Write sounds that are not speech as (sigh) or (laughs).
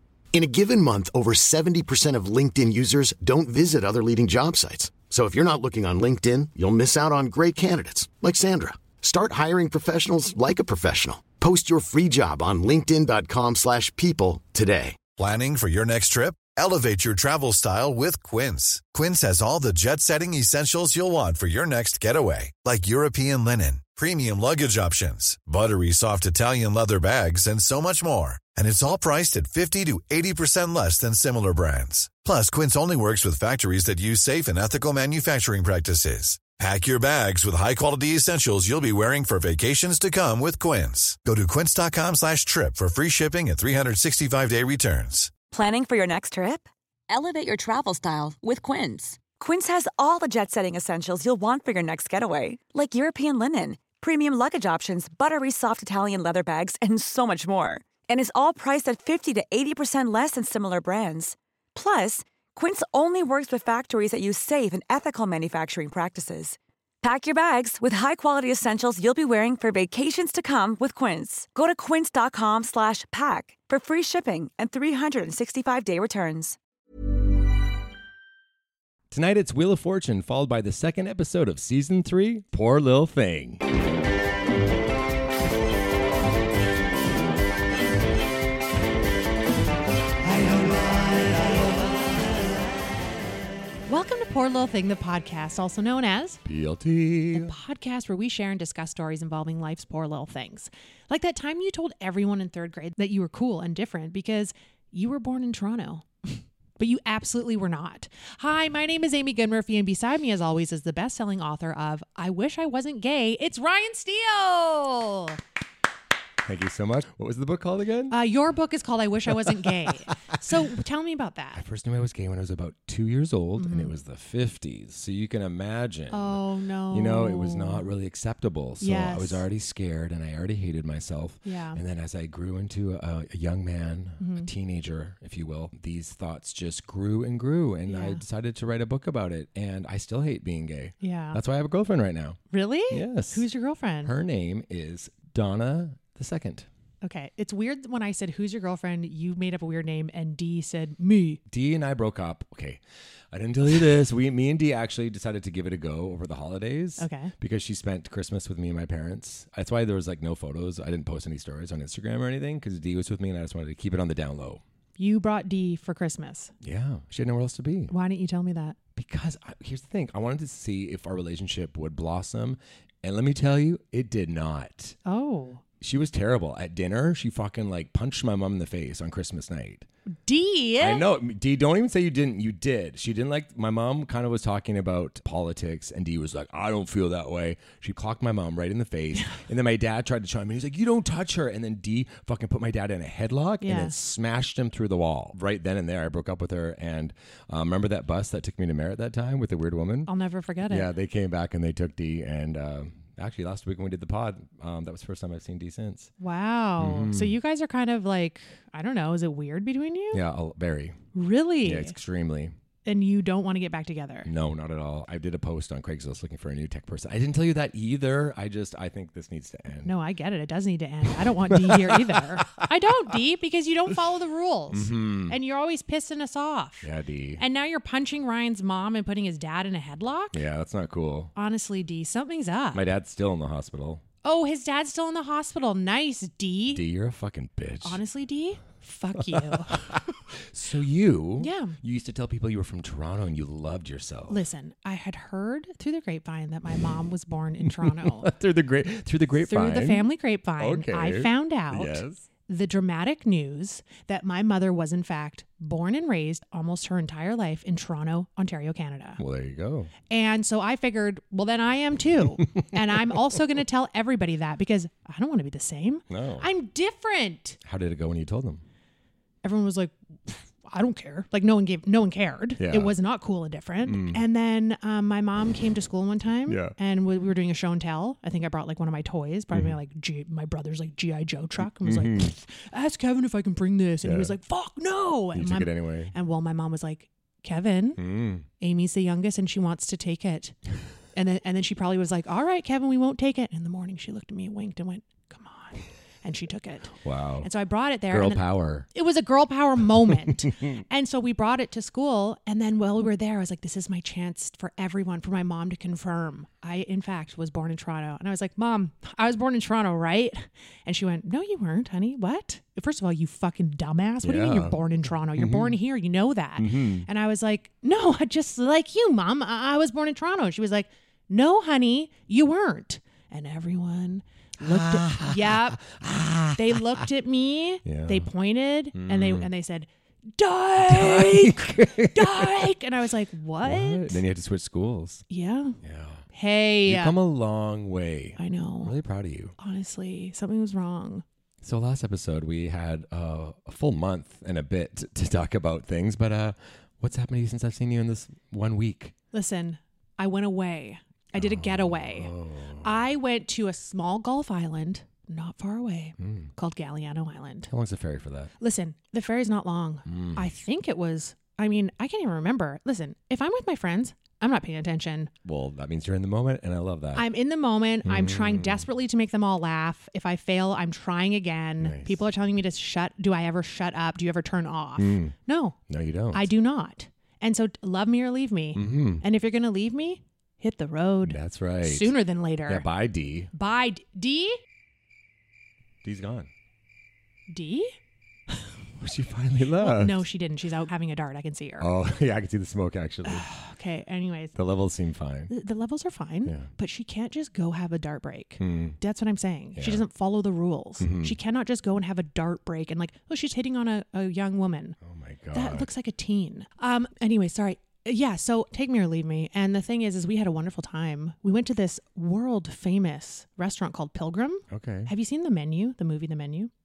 In a given month, over 70% of LinkedIn users don't visit other leading job sites. So if you're not looking on LinkedIn, you'll miss out on great candidates like Sandra. Start hiring professionals like a professional. Post your free job on linkedin.com/people slash people today. Planning for your next trip? Elevate your travel style with Quince. Quince has all the jet setting essentials you'll want for your next getaway, like European linen, premium luggage options, buttery soft Italian leather bags, and so much more. And it's all priced at 50 to 80% less than similar brands. Plus, Quince only works with factories that use safe and ethical manufacturing practices. Pack your bags with high-quality essentials you'll be wearing for vacations to come with Quince. Go to quince.com slash trip for free shipping and 365-day returns. Planning for your next trip? Elevate your travel style with Quince. Quince has all the jet setting essentials you'll want for your next getaway, like European linen, premium luggage options, buttery soft Italian leather bags, and so much more. And is all priced at 50 to 80% less than similar brands. Plus, Quince only works with factories that use safe and ethical manufacturing practices. Pack your bags with high-quality essentials you'll be wearing for vacations to come with Quince. Go to quince.com slash pack for free shipping and 365-day returns. Tonight it's Wheel of Fortune, followed by the second episode of season three, Poor Little Thing. Welcome to Poor Little Thing, the podcast, also known as the BLT. podcast where we share and discuss stories involving life's poor little things. Like that time you told everyone in third grade that you were cool and different because you were born in Toronto. (laughs) But you absolutely were not. Hi, my name is Amy Goodmurphy, and beside me, as always, is the best selling author of I Wish I Wasn't Gay. It's Ryan Steele. Thank you so much. What was the book called again? Uh, your book is called I Wish I (laughs) Wasn't Gay. so tell me about I that. first knew I was gay when I was about two years old, and it was the 50s. So you can imagine. Oh, no. You know, it was not really acceptable. So I was Yes. already scared and I already hated myself. Yeah. And then as I grew into a, a young man, a teenager, if you will, these thoughts just grew and grew. And I Yeah. decided to write a book about it. And I still hate being gay. Yeah. That's why I have a girlfriend right now. really? Yes. Who's your girlfriend? Her name is Donna the Second. Okay. It's weird when I said, Who's your girlfriend? You made up a weird name, and D said, Me. D and I broke up. Okay. I didn't tell you this. We me and D actually decided to give it a go over the holidays. Okay. Because she spent Christmas with me and my parents. That's why there was like no photos. I didn't post any stories on Instagram or anything because D was with me and I just wanted to keep it on the down low. You brought D for Christmas. Yeah. She had nowhere else to be. Why didn't you tell me that? Because I, here's the thing. I wanted to see if our relationship would blossom. And let me tell you, it did not. Oh. She was terrible. At dinner, she fucking like punched my mom in the face on Christmas night. D. I know. D, don't even say you didn't. You did. She didn't like. My mom kind of was talking about politics, and D was like, "I don't feel that way." She clocked my mom right in the (laughs) face, and then my dad tried to chime in. He's like, "You don't touch her," and then D fucking put my dad in a headlock Yeah. and then smashed him through the wall. Right then and there, I broke up with her. And uh, remember that bus that took me to Merritt that time with the weird woman? I'll never forget Oh, it. yeah, they came back and they took D. And uh, actually, last week when we did the pod, um, that was the first time I've seen D since. Wow. Mm-hmm. So you guys are kind of like, I don't know, is it weird between you? Yeah, I'll, very. Really? Yeah, extremely. and you don't want to get back together. No, not at all. I did a post on Craigslist looking for a new tech person. I didn't tell you that either. I just I think this needs to end. No, I get it. It does need to end. I don't want D here either. I don't, D, because you don't follow the rules. And you're always pissing us off. Mm-hmm. Yeah, D. And now you're punching Ryan's mom and putting his dad in a headlock? yeah, that's not cool. Honestly, D, something's up. My dad's still in the hospital. Oh, his dad's still in the hospital. Nice, D. D, you're a fucking bitch. Honestly, D, (laughs) fuck you. So you Yeah. You used to tell people you were from Toronto and you loved yourself. Listen, I had heard through the grapevine that my mom was born in Toronto. through the great through the (laughs) grapevine. Through the family grapevine, Okay. I found out Yes. the dramatic news that my mother was, in fact, born and raised almost her entire life in Toronto, Ontario, Canada. Well, there you go. And so I figured, well, then I am too. and I'm (laughs) also going to tell everybody that because I don't want to be the same. No. I'm different. How did it go when you told them? everyone was like, "Pff, I don't care. Like no one gave, no one cared. Yeah. Mm. It was not cool and different. And then um, my mom came to school one time, Yeah. and we, we were doing a show and tell. I think I brought like one of my toys, probably Mm-hmm. my like G, my brother's like GI Joe truck, and was like, "Pfft, ask Kevin if I can bring this, and Yeah. he was like, fuck no. You and, took my- it anyway. and well, my mom was like, Kevin, Mm. Amy's the youngest, and she wants to take (laughs) it. And then, and then she probably was like, all right, Kevin, we won't take it. And in the morning, she looked at me, and winked, and went, come on. And she took it. Wow. And so I brought it there. Oh. Girl and then- power. it was a girl power moment. and so we brought it to school. And then while we were there, I was like, this is my chance for everyone, for my mom to confirm. I, in fact, was born in Toronto. And I was like, Mom, I was born in Toronto, right? And she went, No, you weren't, honey. What? First of all, you fucking dumbass. What do you mean Yeah. you're born in Toronto? You're born here. You know that. And I was like, No, I just like you, Mom. I, I was born in Toronto. And she was like, No, honey, you weren't. And everyone looked at, yep they looked at me Ah. Yeah. Mm. they pointed and they and they said dyke (laughs) dyke and i was like what, Then you had to switch schools. yeah Yeah. hey You've come a long way. i know I'm really proud of you. honestly something was wrong So last episode we had uh, a full month and a bit t- to talk about things, but uh, what's happened to you since I've seen you in this one week? listen i went away i did a getaway Oh. i went to a small gulf island not far away Hmm. called galliano island How long's the ferry for that? listen the ferry's not long Hmm. i think it was i mean i can't even remember listen if i'm with my friends i'm not paying attention Well, that means you're in the moment, and I love that. I'm in the moment. I'm trying hmm. desperately to make them all laugh. If I fail, I'm trying again. Nice. People are telling me to shut. Do I ever shut up? Do you ever turn off? Hmm. No, Mm, no, you don't. I do not. And so, t- love me or leave me. Mhm. And if you're gonna leave me, hit the road That's right. sooner than later. Yeah, bye, D. Bye, D- D. D's (sighs) gone. D. She finally left. Well, no, she didn't. She's out having a dart. I can see her. Uh. Oh, (laughs) yeah, I can see the smoke (sighs) actually. Okay. Anyways, the levels seem fine. the, the levels are fine, Yeah. but she can't just go have a dart break. Hmm. That's what I'm saying. Yeah. Mm-hmm. She doesn't follow the rules. She cannot just go and have a dart break and like, oh, she's hitting on a, a young woman. Oh my god. That looks like a teen. Um. Anyway, sorry. Yeah. So take me or leave me. And the thing is, is we had a wonderful time. We went to this world famous restaurant called Pilgrim. okay. Have you seen the menu? The movie, The Menu.